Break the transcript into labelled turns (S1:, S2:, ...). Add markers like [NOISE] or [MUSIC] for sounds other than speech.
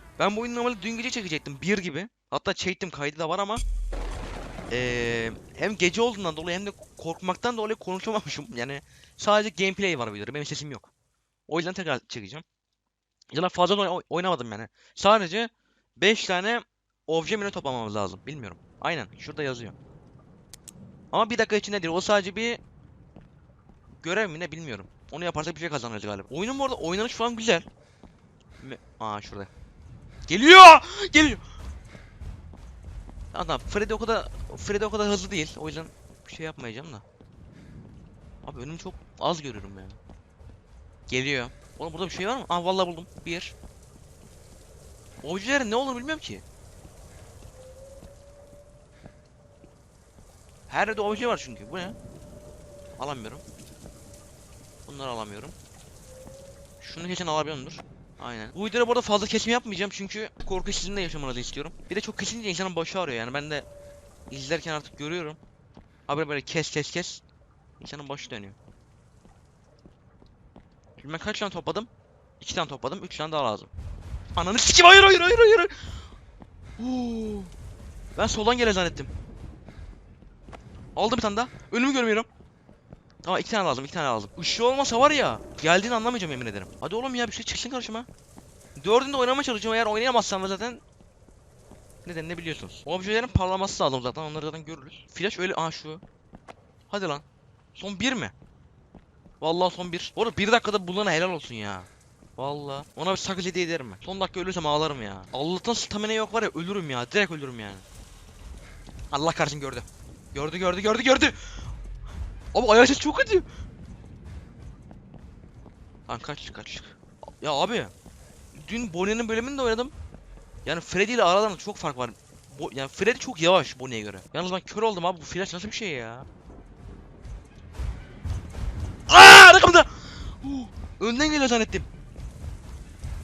S1: Ben bu oyunu normalde dün gece çekecektim. Bir gibi. Hatta çektim kaydı da var ama Eee hem gece olduğundan dolayı hem de korkmaktan dolayı konuşamamışım. Yani sadece gameplay var videoda. Benim sesim yok. O yüzden tekrar çekeceğim. Ya fazla da oy- oynamadım yani. Sadece 5 tane obje menü toplamamız lazım. Bilmiyorum. Aynen. Şurada yazıyor. Ama bir dakika içinde değil. O sadece bir görev mi ne bilmiyorum. Onu yaparsak bir şey kazanırız galiba. Oyunun bu arada oynanış falan güzel. Me- Aa şurada. Geliyor! Geliyor! Adam Freddy o kadar Freddy o kadar hızlı değil. O yüzden bir şey yapmayacağım da. Abi önümü çok az görüyorum yani. Geliyor. Oğlum burada bir şey var mı? Aa vallahi buldum. Bir. Objelerin ne olur bilmiyorum ki. Her yerde obje var çünkü. Bu ne? Alamıyorum. Bunları alamıyorum. Şunu kesin alabiliyorumdur. Aynen. Bu videoda bu arada fazla kesim yapmayacağım çünkü korku sizinle yaşamanızı istiyorum. Bir de çok kesince insanın başı ağrıyor yani ben de izlerken artık görüyorum. Haber böyle kes kes kes. İnsanın başı dönüyor. Şimdi ben kaç tane topladım? İki tane topladım. Üç tane daha lazım. Ananı sikim hayır hayır hayır hayır. Oo. Ben soldan gele zannettim. Aldım bir tane daha. Önümü görmüyorum. Ama iki tane lazım, iki tane lazım. Işığı olmasa var ya, geldiğini anlamayacağım yemin ederim. Hadi oğlum ya bir şey çıksın karşıma. Dördünde oynamaya çalışacağım eğer oynayamazsam zaten nedenini biliyorsunuz. O objelerin parlaması lazım zaten onları zaten görürüz. Flash öyle aa şu. Hadi lan. Son bir mi? Vallahi son bir. Orada bir dakikada bulana helal olsun ya. Vallahi. Ona bir sakız hediye ederim ben. Son dakika ölürsem ağlarım ya. Allah'tan stamina yok var ya ölürüm ya. Direkt ölürüm yani. Allah kahretsin gördü. Gördü gördü gördü gördü. Abi ayağı çok kötü. Lan kaç kaç. Ya abi. Dün Bonnie'nin bölümünü de oynadım. Yani Freddy ile aralarında çok fark var. Bo yani Freddy çok yavaş Bonnie'ye göre. Yalnız ben kör oldum abi bu flash nasıl bir şey ya? Aa arkamda. Uh, [GASPS] önden geliyor zannettim.